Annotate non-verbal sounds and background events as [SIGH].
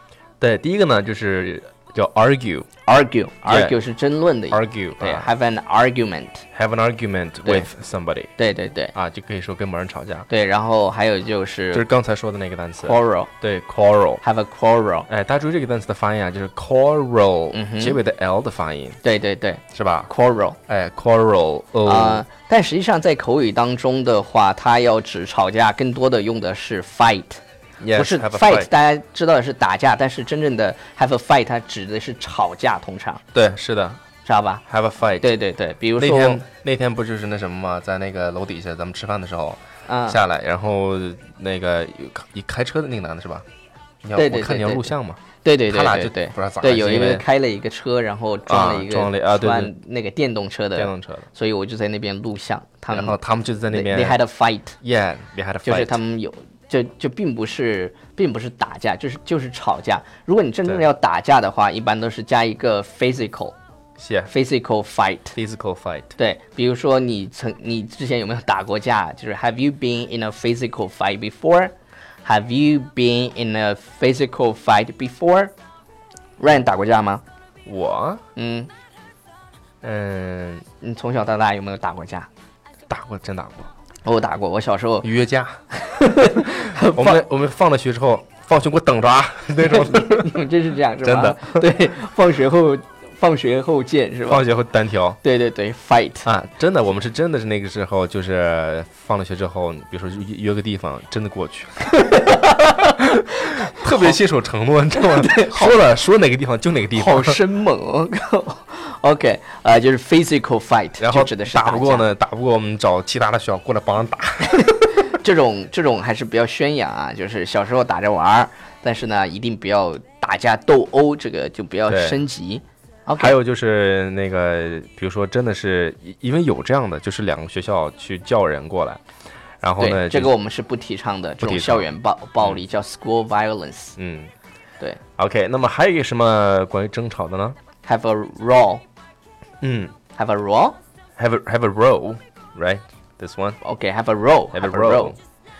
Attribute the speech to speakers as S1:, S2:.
S1: 对，第一个呢就是叫 argue，argue，
S2: Argue，argue
S1: Yeah
S2: 是争论的意思，对、
S1: 啊
S2: h a v e an argument，
S1: have an argument
S2: 对
S1: with somebody
S2: 对对对
S1: 啊，就可以说跟某人吵架，
S2: 对，然后还有就
S1: 就是
S2: 是
S1: 刚才说的那个单词。
S2: quarrel，have
S1: 对，quarrel。
S2: a quarrel，
S1: 哎，大家注意这个单词的发音啊，就是 quarrel、
S2: 嗯哼
S1: 结尾的 l 的发音
S2: 对对对
S1: 是吧？
S2: ，quarrel
S1: 哎，quarrel 哦、
S2: 啊、但实际上在口语当中的话，它要指吵架，更多的用的是 fight。
S1: yes,
S2: 不是
S1: have a
S2: fight，大家知道的是打架，但是真正的 have a fight，它指的是吵架，通常
S1: 对，是的
S2: 知道吧？
S1: ，have a fight。，
S2: 对对对，比如
S1: 那
S2: 说，
S1: 天那天不就是那什么吗？在那个楼底下咱们吃饭的时候、
S2: 嗯，
S1: 下来，然后那个有你开车的那个男的是吧？你要
S2: 对对
S1: 我看
S2: 对
S1: 你要
S2: 对
S1: 录
S2: 对
S1: 像嘛？
S2: 对对
S1: 他
S2: 对
S1: 俩
S2: 对
S1: 就
S2: 对
S1: 不知道咋，
S2: 对
S1: 是
S2: 有一
S1: 因
S2: 个
S1: 为
S2: 开了一个车，然后装了一个
S1: 装了啊对对
S2: 穿那个电动车的
S1: 电动车的
S2: 所以我就在那边录像，他们
S1: 然后他们就在那
S2: they-
S1: 边
S2: they had a fight，
S1: ，yeah，they had a fight，
S2: 就是他们有就就并不是并不是打架，就是就是吵架。如果你真正的
S1: 对
S2: 要打架的话，一般都是加一个 physical
S1: yeah
S2: physical fight。
S1: physical fight。
S2: 对，比如说你曾你之前有没有打过架？就是 Have you been in a physical fight before? Have you been in a physical fight before? Ryan 打过架吗？
S1: 我
S2: 嗯，
S1: 嗯，
S2: 你从小到大有没有打过架？
S1: 打过，真打过，
S2: 我打过，我小时候
S1: 约架。
S2: [LAUGHS]
S1: 我们我们放了学之后，放学给我等着啊，那种
S2: 你们 [LAUGHS] 真是这样是吧？
S1: 真的，
S2: 对，放学后放学后见是吧？
S1: 放学后单挑。
S2: 对对对，fight，
S1: 啊，真的，我们是真的是那个时候，就是放了学之后，比如说约约个地方，真的过去，
S2: [LAUGHS]
S1: 特别信守承诺，你
S2: [LAUGHS]
S1: 知道吗？说了说哪个地方就哪个地
S2: 好
S1: 方，
S2: 生猛哦！OK，呃，就是 physical fight，
S1: 然后
S2: 就指的是
S1: 打不过
S2: 架
S1: 呢，打不过我们找其他的学校过来帮着打。
S2: 这种这种还是比较宣扬啊，就是小时候打着玩儿，但是呢，一定不要打架斗殴，这个就不要
S1: 对
S2: 升级。OK，
S1: 还有就是那个，比如说真的是因因为有这样的，就是两个学校去叫人过来，然后
S2: 对
S1: 呢，
S2: 这
S1: 就
S2: 个我们是不提倡的，这
S1: 不
S2: 种
S1: 提
S2: 校
S1: 倡
S2: 园暴暴力叫 school violence。
S1: 嗯
S2: 对
S1: ，OK，那么还有一个什么关于争吵的呢？
S2: ，have a row，have
S1: 嗯
S2: a row。
S1: ，have a, have a row right this one。
S2: OK，have、a row，have
S1: have a row。